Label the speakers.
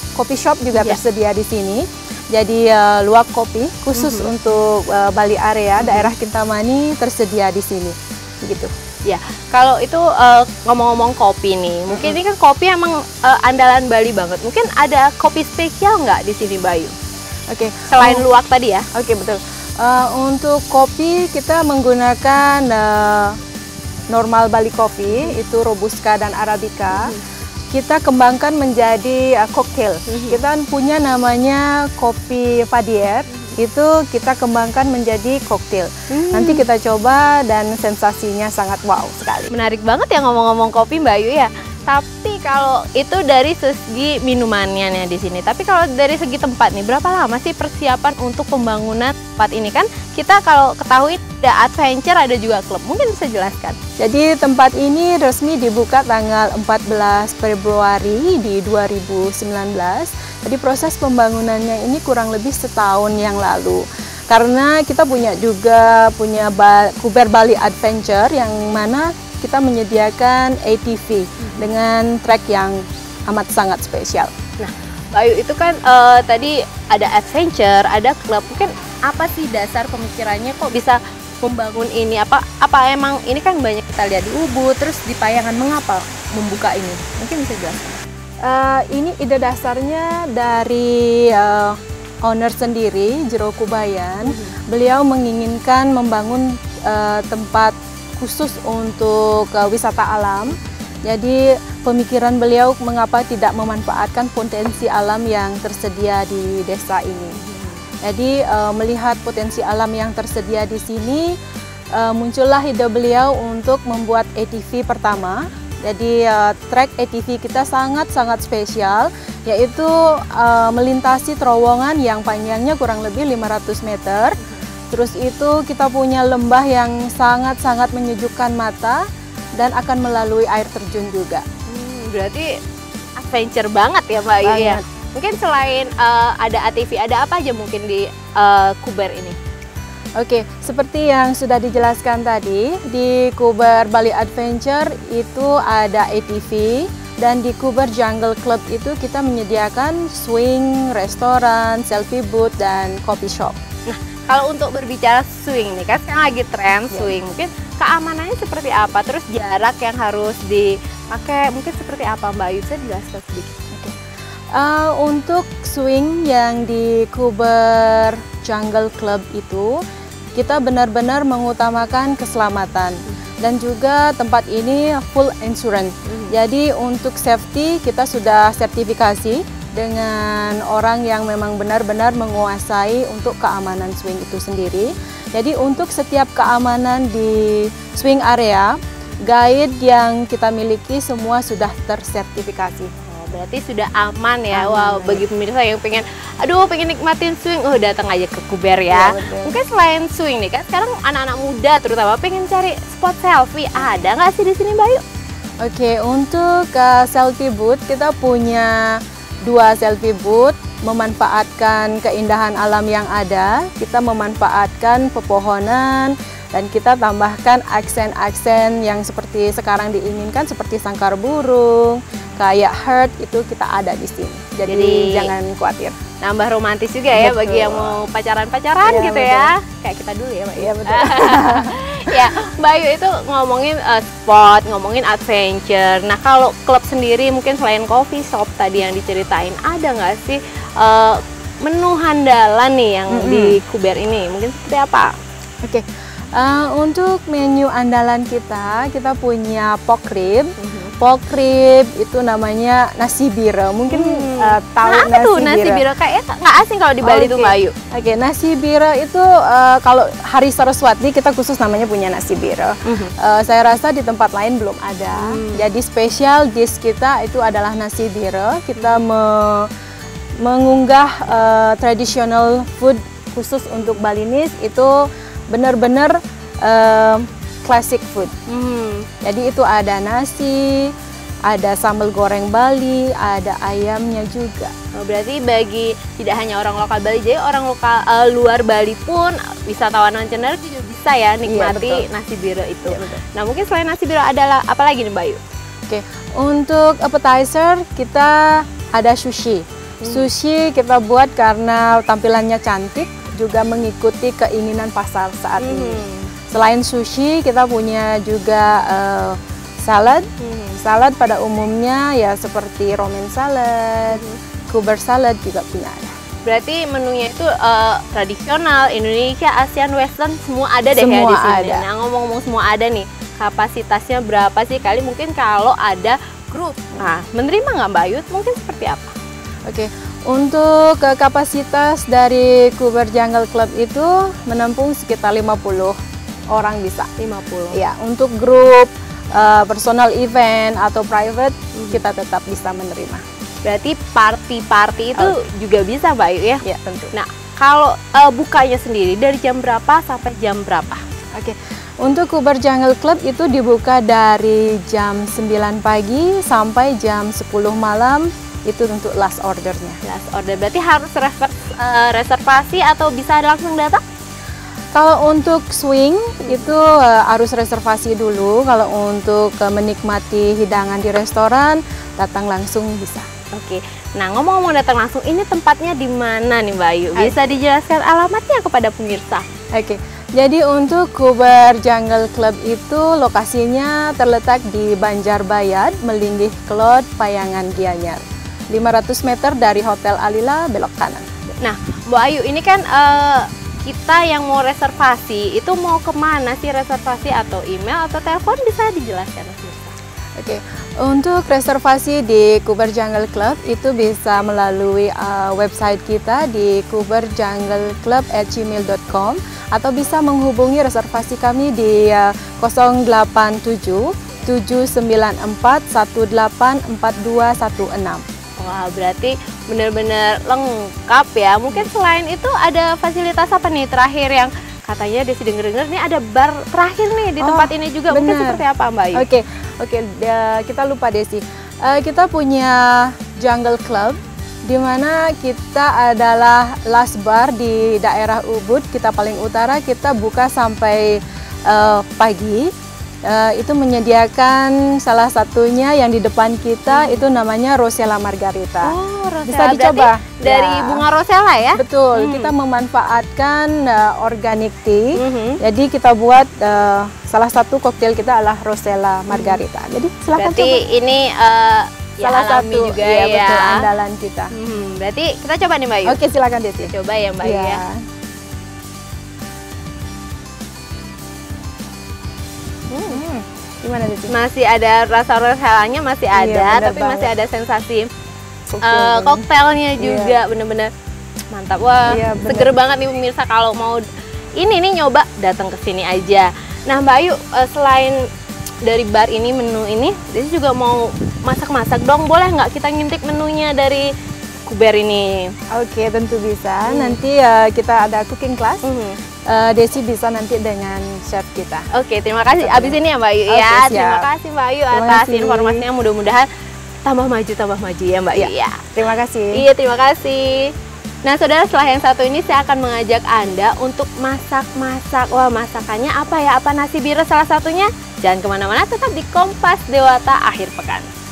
Speaker 1: kopi shop juga
Speaker 2: Iya.
Speaker 1: tersedia di sini. Jadi uh, luwak kopi khusus
Speaker 2: Mhm.
Speaker 1: untuk uh, Bali area, daerah Kintamani tersedia di sini. Begitu.
Speaker 2: Ya, kalau itu uh, ngomong-ngomong kopi nih, mungkin ini kan kopi emang uh, andalan Bali banget. Mungkin ada kopi spesial nggak di sini Bayu?
Speaker 1: Oke.
Speaker 2: Selain
Speaker 1: Oh.
Speaker 2: luwak tadi ya?
Speaker 1: Oke betul. Eh, untuk kopi kita menggunakan eh, normal Bali Coffee itu robusta dan arabica. Kita kembangkan menjadi eh, cocktail.
Speaker 2: Mhm.
Speaker 1: Kita punya namanya kopi Fadier. Itu kita kembangkan menjadi cocktail. Nanti kita coba dan sensasinya sangat wow sekali.
Speaker 2: Menarik banget ya ngomong-ngomong kopi Mbak Ayu ya. Tapi kalau itu dari segi minumannya nih di sini. Tapi kalau dari segi tempat nih, berapa lama sih persiapan untuk pembangunan tempat ini kan? Kita kalau ketahui ada adventure, ada juga klub. Mungkin bisa jelaskan.
Speaker 1: Jadi tempat ini resmi dibuka tanggal 14 Februari di 2019. Jadi proses pembangunannya ini kurang lebih setahun yang lalu. Karena kita punya juga punya Ba- Kuber Bali Adventure yang mana kita menyediakan ATV dengan trek yang amat sangat spesial.
Speaker 2: Bayu itu kan eh, tadi ada adventure, ada klub. Mungkin apa sih dasar pemikirannya kok bisa membangun ini? Apa apa emang ini kan banyak kita lihat di Ubud, terus di Payangan mengapa membuka ini? Mungkin bisa jelaskan.
Speaker 1: Eh, ini ide dasarnya dari eh, owner sendiri, Jero Kubayan. Beliau menginginkan membangun eh, tempat khusus untuk eh, wisata alam. Jadi pemikiran beliau mengapa tidak memanfaatkan potensi alam yang tersedia di desa ini. Jadi eh, melihat potensi alam yang tersedia di sini, muncullah ide beliau untuk membuat ATV pertama. Jadi eh, trek ATV kita sangat-sangat spesial, yaitu eh, melintasi terowongan yang panjangnya kurang lebih 500 meter. Terus itu kita punya lembah yang sangat-sangat menyejukkan mata dan akan melalui air terjun juga.
Speaker 2: Hmm, berarti adventure banget ya Mbak Ayu ya. Mungkin selain eh, ada ATV, ada apa aja mungkin di eh, Kuber ini?
Speaker 1: Oke, seperti yang sudah dijelaskan tadi, di Kuber Bali Adventure itu ada ATV dan di Kuber Jungle Club itu kita menyediakan swing, restoran, selfie booth dan coffee shop.
Speaker 2: Kalau untuk berbicara swing nih kan sekarang lagi tren
Speaker 1: Ya.
Speaker 2: swing, mungkin keamanannya seperti apa? Terus jarak yang harus dipakai mungkin seperti apa Mbak Ayu? Bisa jelaskan sedikit.
Speaker 1: Uh, untuk swing yang di Kuber Jungle Club itu kita benar-benar mengutamakan keselamatan dan juga tempat ini full insurance. Jadi untuk safety kita sudah sertifikasi dengan orang yang memang benar-benar menguasai untuk keamanan swing itu sendiri. Jadi untuk setiap keamanan di swing area, guide yang kita miliki semua sudah tersertifikasi.
Speaker 2: Berarti sudah aman ya.
Speaker 1: Aman,
Speaker 2: wow,
Speaker 1: ya.
Speaker 2: bagi pemirsa yang pengen aduh pengen nikmatin swing, oh datang aja ke Kuber ya.
Speaker 1: Betul.
Speaker 2: Mungkin selain swing nih kan sekarang anak-anak muda terutama pengen cari spot selfie. Ada nggak sih di sini Mbak Ayu?
Speaker 1: Oke, untuk uh, selfie booth kita punya dua selfie booth memanfaatkan keindahan alam yang ada. Kita memanfaatkan pepohonan dan kita tambahkan aksen-aksen yang seperti sekarang diinginkan seperti sangkar burung, kayak heart itu kita ada di sini. Jadi,
Speaker 2: Jadi-
Speaker 1: jangan khawatir.
Speaker 2: Nambah romantis juga ya bagi
Speaker 1: Betul.
Speaker 2: yang mau pacaran-pacaran
Speaker 1: Iya,
Speaker 2: gitu ya. Kayak kita dulu ya Mbak.
Speaker 1: Iya betul.
Speaker 2: ya, Mbak Ayu itu ngomongin eh, spot, ngomongin adventure. Nah, kalau klub sendiri mungkin selain coffee shop tadi yang diceritain, ada nggak sih eh, menu handalan nih yang
Speaker 1: Mm-mm.
Speaker 2: di Kuber ini? Mungkin seperti apa?
Speaker 1: Oke, uh, untuk menu andalan kita, kita punya pork rib, pork rib itu namanya nasi bira. Mungkin
Speaker 2: Hmm.
Speaker 1: uh, tahu
Speaker 2: Nah,
Speaker 1: nasi
Speaker 2: tuh nasi
Speaker 1: bira.
Speaker 2: bira? Kayaknya nggak asing kalau di Bali tuh
Speaker 1: Oke.
Speaker 2: Mbak Ayu.
Speaker 1: Oke, nasi bira itu uh, kalau hari Saraswati kita khusus namanya punya nasi bira.
Speaker 2: Mhm.
Speaker 1: Uh, saya rasa di tempat lain belum ada.
Speaker 2: Hmm.
Speaker 1: Jadi spesial dish kita itu adalah nasi bira. Kita me- mengunggah uh, traditional food khusus untuk Balinese itu benar-benar uh, classic food.
Speaker 2: Hmm.
Speaker 1: Jadi itu ada nasi, ada sambal goreng Bali, ada ayamnya juga.
Speaker 2: Oh, berarti bagi tidak hanya orang lokal Bali, jadi orang lokal eh, luar Bali pun wisatawan mancanegara juga bisa ya nikmati
Speaker 1: betul.
Speaker 2: nasi bira itu.
Speaker 1: Iya, betul.
Speaker 2: Nah mungkin selain nasi bira adalah apa lagi nih Mbak Ayu?
Speaker 1: Oke, untuk appetizer kita ada sushi. Sushi kita buat karena tampilannya cantik, juga mengikuti keinginan pasar saat ini.
Speaker 2: Hmm.
Speaker 1: Selain sushi, kita punya juga eh, salad.
Speaker 2: Hmm.
Speaker 1: Salad pada umumnya ya seperti romaine salad, kuber salad juga punya ada.
Speaker 2: Berarti menunya itu eh, tradisional Indonesia, ASEAN, Western semua ada deh ya
Speaker 1: Semua
Speaker 2: di sini.
Speaker 1: ada.
Speaker 2: Nah ngomong-ngomong semua ada nih, kapasitasnya berapa sih kali? Mungkin kalau ada grup, nah menerima nggak Mbak Ayu? Mungkin seperti apa?
Speaker 1: Oke, untuk eh, kapasitas dari Kuber Jungle Club itu menampung sekitar 50 orang bisa.
Speaker 2: 50.
Speaker 1: Ya, untuk grup eh, personal event atau private kita tetap bisa menerima.
Speaker 2: Berarti party-party itu juga bisa Mbak Ayu ya?
Speaker 1: Ya, tentu.
Speaker 2: Nah, kalau eh, bukanya sendiri dari jam berapa sampai jam berapa?
Speaker 1: Oke. Untuk Kuber Jungle Club itu dibuka dari jam 9 pagi sampai jam 10 malam itu untuk last ordernya.
Speaker 2: Last order berarti harus eh, reservasi atau bisa langsung datang?
Speaker 1: Kalau untuk swing itu eh, harus reservasi dulu. Kalau untuk eh, menikmati hidangan di restoran datang langsung bisa.
Speaker 2: Oke. Nah, ngomong-ngomong datang langsung, ini tempatnya di mana nih Mbak Ayu?
Speaker 1: Oke.
Speaker 2: Bisa dijelaskan alamatnya kepada pemirsa?
Speaker 1: Oke, jadi untuk Kuber Jungle Club itu lokasinya terletak di Banjarbayat, Melinggih Kelot, Payangan Gianyar. 500 meter dari Hotel Alila, belok kanan.
Speaker 2: Nah, Mbak Ayu, ini kan eh, kita yang mau reservasi, itu mau ke mana sih reservasi atau email atau telepon bisa dijelaskan pemirsa?
Speaker 1: Oke, untuk reservasi di Kuber Jungle Club itu bisa melalui uh, website kita di kuberjungleclub@gmail.com atau bisa menghubungi reservasi kami di uh, 087 794 184216.
Speaker 2: Wah, berarti benar-benar lengkap ya. Mungkin selain itu ada fasilitas apa nih terakhir yang katanya Desi denger-denger nih ada bar terakhir nih di
Speaker 1: Oh,
Speaker 2: tempat ini juga. Mungkin
Speaker 1: benar.
Speaker 2: seperti apa Mbak Ayu?
Speaker 1: Oke, oke, da- kita lupa Desi. Eh, kita punya Jungle Club di mana kita adalah last bar di daerah Ubud, kita paling utara, kita buka sampai eh, pagi. Eh, itu menyediakan salah satunya yang di depan kita itu namanya Rosella Margarita.
Speaker 2: Oh, Rosella.
Speaker 1: Bisa dicoba.
Speaker 2: Berarti Dari
Speaker 1: Ya.
Speaker 2: bunga Rosella ya?
Speaker 1: Betul,
Speaker 2: Hmm.
Speaker 1: kita memanfaatkan eh, organic tea.
Speaker 2: Mhm.
Speaker 1: Jadi kita buat eh, salah satu koktail kita adalah Rosella Margarita. Jadi silakan
Speaker 2: Berarti
Speaker 1: coba.
Speaker 2: ini eh, ya
Speaker 1: salah satu
Speaker 2: juga
Speaker 1: iya,
Speaker 2: ya.
Speaker 1: betul andalan kita.
Speaker 2: Mhm, Berarti kita coba nih Mbak Ayu.
Speaker 1: Oke, silakan Desi.
Speaker 2: Coba ya Mbak Ayu
Speaker 1: Iya.
Speaker 2: ya.
Speaker 1: Gimana Desi?
Speaker 2: Masih ada rasa Rosellanya masih
Speaker 1: Iya,
Speaker 2: ada,
Speaker 1: bener
Speaker 2: tapi masih
Speaker 1: banget.
Speaker 2: ada sensasi
Speaker 1: Koktail.
Speaker 2: eh, koktailnya
Speaker 1: Iya.
Speaker 2: juga bener-bener mantap. Wah,
Speaker 1: Iya, bener.
Speaker 2: seger banget nih pemirsa kalau mau ini nih nyoba datang ke sini aja. Nah, Mbak Ayu eh, selain dari bar ini menu ini, Desi juga mau masak-masak dong. Boleh nggak kita ngintip menunya dari Kuber ini?
Speaker 1: Oke, tentu bisa.
Speaker 2: Hmm.
Speaker 1: Nanti eh, kita ada cooking class.
Speaker 2: Mhm.
Speaker 1: Eh, Desi bisa nanti dengan chef kita.
Speaker 2: Oke, terima kasih. Abis ini ya Mbak Ayu
Speaker 1: Oke,
Speaker 2: ya.
Speaker 1: siap.
Speaker 2: Terima kasih Mbak Ayu
Speaker 1: Terima
Speaker 2: atas
Speaker 1: kasih.
Speaker 2: informasinya. Mudah-mudahan tambah maju, tambah maju ya Mbak Ayu.
Speaker 1: Iya.
Speaker 2: Ya.
Speaker 1: Terima kasih.
Speaker 2: Iya, terima kasih. Nah, saudara, setelah yang satu ini saya akan mengajak Anda untuk masak-masak. Wah, masakannya apa ya? Apa nasi bira salah satunya? Jangan ke mana-mana, tetap di Kompas Dewata akhir pekan.